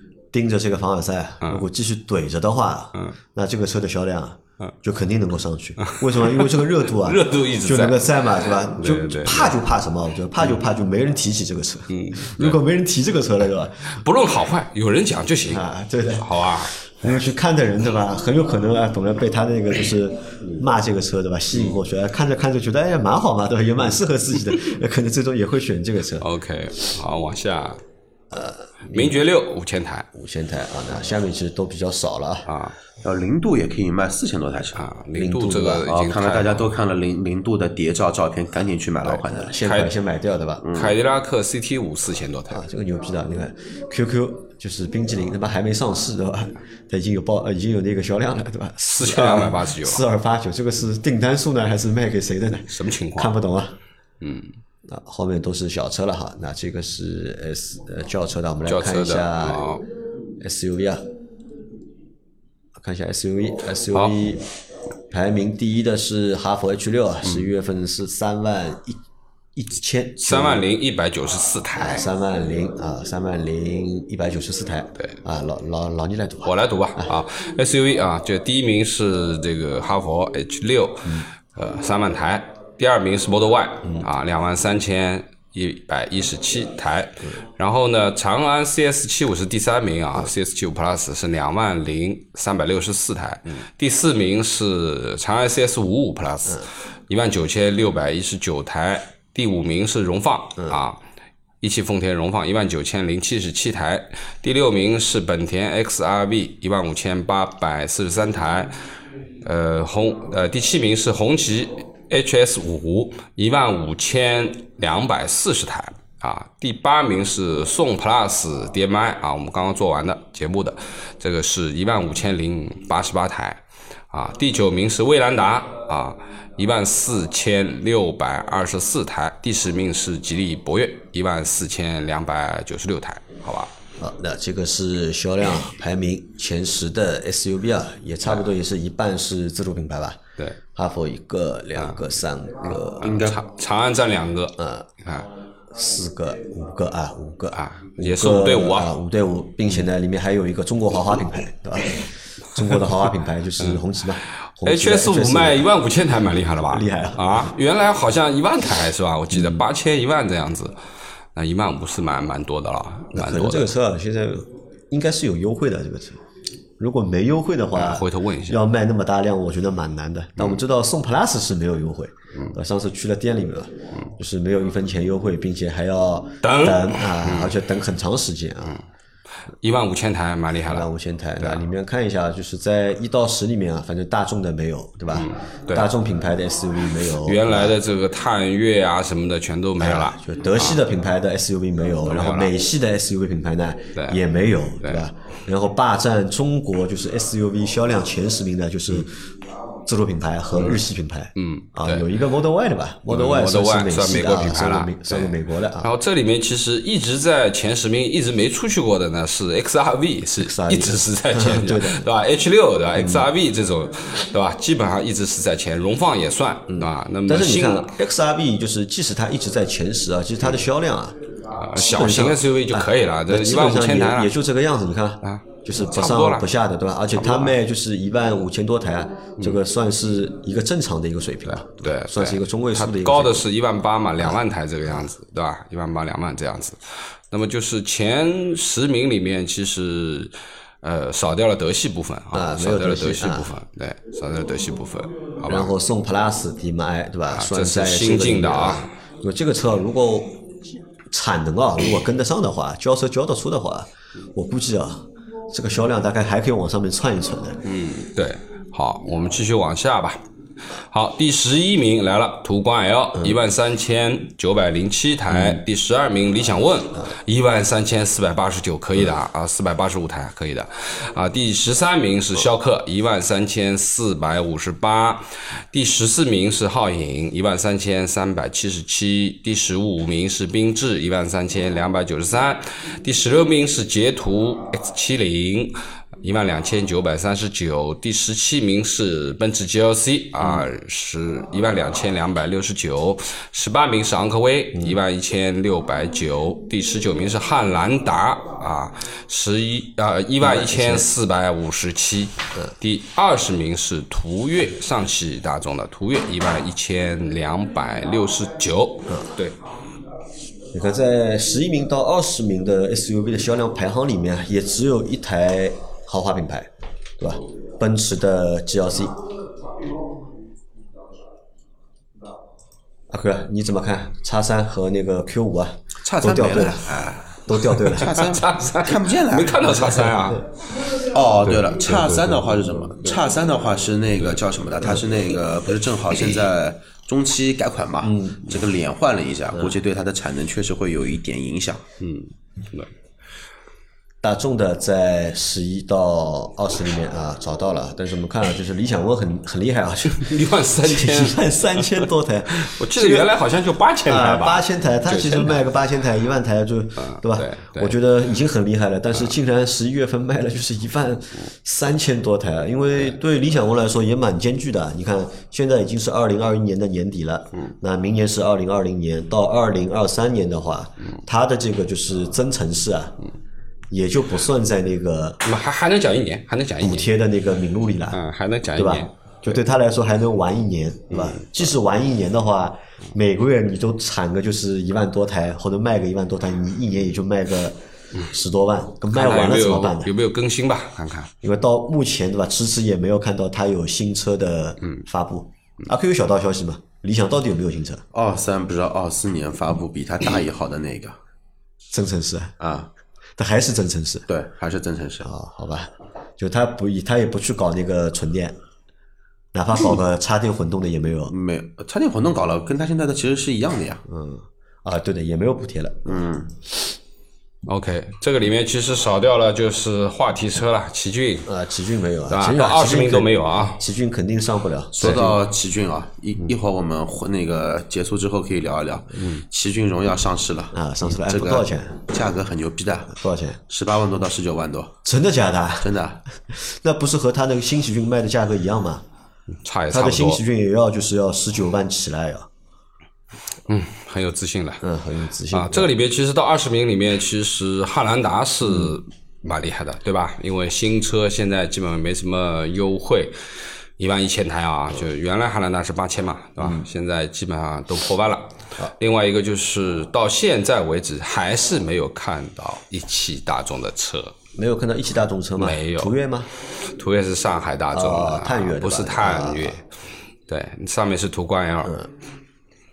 盯着这个凡尔赛，如果继续怼着的话，嗯，那这个车的销量啊。就肯定能够上去，为什么？因为这个热度啊，热度一直就在能够在嘛，是吧？就对对怕就怕什么？我觉得怕就怕就没人提起这个车。嗯，如果没人提这个车了，对吧？不论好坏，有人讲就行，啊，对的。好吧？因为去看的人对吧，很有可能啊，本来被他那个就是骂这个车对吧吸引过去，哎看着看着觉得哎呀蛮好嘛，对吧？也蛮适合自己的，那 可能最终也会选这个车。OK，好，往下，呃，名爵六五千台五千台啊，那下面其实都比较少了啊。啊要零度也可以卖四千多台车。啊，零度度这个啊已经，太看来大家都看了零零度的谍照照片，赶紧去买老款的。现款先买掉对吧？凯迪拉克 CT 五四千多台啊，，这个牛逼的，你看 QQ 就是冰激凌，他妈还没上市对吧？它已经有报，呃已经有那个销量了对吧？四千两百八十九四二八九，这个是订单数呢，还是卖给谁的呢？什么情况？看不懂啊。嗯，啊，后面都是小车了哈。那这个是 S 呃轿车的，我们来看一下 SUV 啊，看一下 SUV，SUV 排名第一的是哈弗 H 六啊，十一月份是三万一一千三万零一百九十四台，三万零啊，三万零一百九十四台。对。啊，老老老倪来读啊。我来读吧啊，SUV 啊，这第一名是这个哈佛 H 六，呃，三万台，第二名是 Model Y 啊，两万三千一百一十七台。然后呢，长安 CS 七五是第三名啊，CS 七五 Plus 是两万零三百六十四台。第四名是长安 CS 五五 Plus，一万九千六百一十九台。第五名是荣放啊。一汽丰田荣放一万九千零七十七台，第六名是本田 XRV 一万五千八百四十三台，呃红呃第七名是红旗 HS 五一万五千两百四十台啊，第八名是宋 Plus DM-i 啊，我们刚刚做完的节目的这个是一万五千零八十八台啊，第九名是威兰达啊。一万四千六百二十四台，第十名是吉利博越，一万四千两百九十六台，好吧？好，那这个是销量排名前十的 SUV 啊，也差不多也是一半是自主品牌吧？对，哈佛一个、两个、三个，应该长长安占两个，嗯，你看四个、五个啊，五个啊，也是五对五啊，五对五，并且呢，里面还有一个中国豪华品牌，对吧？中国的豪华品牌就是红旗嘛。H S 五卖一万五千台，蛮厉害了吧？厉害啊！啊，原来好像一万台是吧？我记得八千一万这样子，那一万五是蛮蛮多的了，蛮多的。这个车啊，现在应该是有优惠的，这个车。如果没优惠的话，回头问一下。要卖那么大量，我觉得蛮难的。但我们知道宋 Plus 是没有优惠，嗯，上次去了店里面了，就是没有一分钱优惠，并且还要等等啊，而且等很长时间啊。一万五千台蛮厉害了，一万五千台，对吧？里面看一下，就是在一到十里面啊，反正大众的没有，对吧？对，大众品牌的 SUV 没有，原来的这个探岳啊什么的全都没有了，就德系的品牌的 SUV 没有，然后美系的 SUV 品牌呢也没有，对吧？然后霸占中国就是 SUV 销量前十名的，就是。自主品牌和日系品牌，嗯啊，有一个 Model Y 的吧，Model Y 算美国品牌了，算美国的啊。然后这里面其实一直在前十名，一直没出去过的呢是 XRV，是一直是在前 对的，对吧？H 六对吧？XRV 这种对吧？基本上一直是在前，荣放也算啊。那么但是你看 XRV 就是即使它一直在前十啊，其实它的销量啊，小型 SUV 就可以了，这一万五千台也就这个样子。你看啊。就是不上不下的，对吧？而且它卖就是一万五千多台，这个算是一个正常的一个水平了，对，算是一个中位数的。高的是一万八嘛，两万台这个样子，对吧？一万八两万这样子。那么就是前十名里面，其实呃少掉了德系部分啊，少掉了德系部分，对，少掉了德系部分。然后宋 Plus DM-i 对吧？这是新进的啊。因为这个车如果产能啊，如果跟得上的话，交车交得出的话，我估计啊。这个销量大概还可以往上面窜一窜的。嗯，对，好，我们继续往下吧。好，第十一名来了，途观 L 一万三千九百零七台。第十二名理想 ONE 一万三千四百八十九，可以的啊，四百八十五台可以的啊。第十三名是逍客一万三千四百五十八。第十四名是皓影一万三千三百七十七。第十五名是缤智一万三千两百九十三。第十六名是捷途 X 七零。一万两千九百三十九，第十七名是奔驰 GLC 啊，十一万两千两百六十九，十八名是昂科威一万一千六百九，第十九名是汉兰达啊，十一啊一万一千四百五十七，第二十名是途岳，上汽大众的途岳一万一千两百六十九，嗯，对。你看，在十一名到二十名的 SUV 的销量排行里面，也只有一台。豪华品牌，对吧？奔驰的 GLC，阿哥你怎么看？叉三和那个 Q 五啊，都掉队了，都掉队了。叉三 叉三看不见了，没看到叉三啊？哦，对了，叉三的话是什么？叉三的话是那个叫什么的？它是那个不是正好现在中期改款嘛？嗯，这个脸换了一下，估计对它的产能确实会有一点影响。嗯，对。大众的在十一到二十里面啊找到了，但是我们看了就是理想 ONE 很很厉害啊，就 一万三千。一万三千多台，我记得原来好像就八千台吧，八千台，它其实卖个八千台一万台就对吧？我觉得已经很厉害了，但是竟然十一月份卖了就是一万三千多台，因为对理想 ONE 来说也蛮艰巨的。你看现在已经是二零二一年的年底了，那明年是二零二零年到二零二三年的话，它的这个就是增程式啊。也就不算在那个，那么还还能讲一年，还能讲一年补贴的那个名录里了，嗯，还能讲一年，就对他来说还能玩一年，对嗯吧？即使玩一年的话，每个月你都产个就是一万多台，或者卖个一万多台，你一年也就卖个十多万，卖完了怎么办呢有？有没有更新吧？看看。因为到目前对吧，迟迟也没有看到它有新车的嗯发布。阿 Q 有小道消息吗？理想到底有没有新车？二三不知道二四年发布比它大一号的那个增程式啊，啊，它还是增程式对，还是增程式。啊？好吧，就它不，它也不去搞那个纯电，哪怕搞个插电混动的也没有。没有插电混动搞了，跟它现在的其实是一样的呀。嗯，啊，对的，也没有补贴了。嗯，OK，这个里面其实少掉了就是话题车了，奇骏，啊，奇骏没有啊，对吧奇骏啊到20名都没有，啊。奇骏肯定上不了。说到奇骏啊，一一会儿我们会那个结束之后可以聊一聊。嗯，奇骏荣耀上市了啊上市了哎这个多少钱？价格很牛逼的，多少钱？十八万多到十九万多，真的假的？真的。那不是和他那个新奇骏卖的价格一样吗？差也差不多他的新奇，骏也要就是要十九万起来呀。嗯，很有自信了。嗯，很有自信啊，这个里边其实到二十名里面，其实汉兰达是蛮厉害的，对吧？因为新车现在基本上没什么优惠，一万一千台啊，就原来汉兰达是八千嘛，对吧？现在基本上都破万了。另外一个就是到现在为止还是没有看到一汽大众的车，没有看到一汽大众车吗？没有途岳吗？途岳是上海大众的，哦探岳不是探岳，对，上面是途观 L。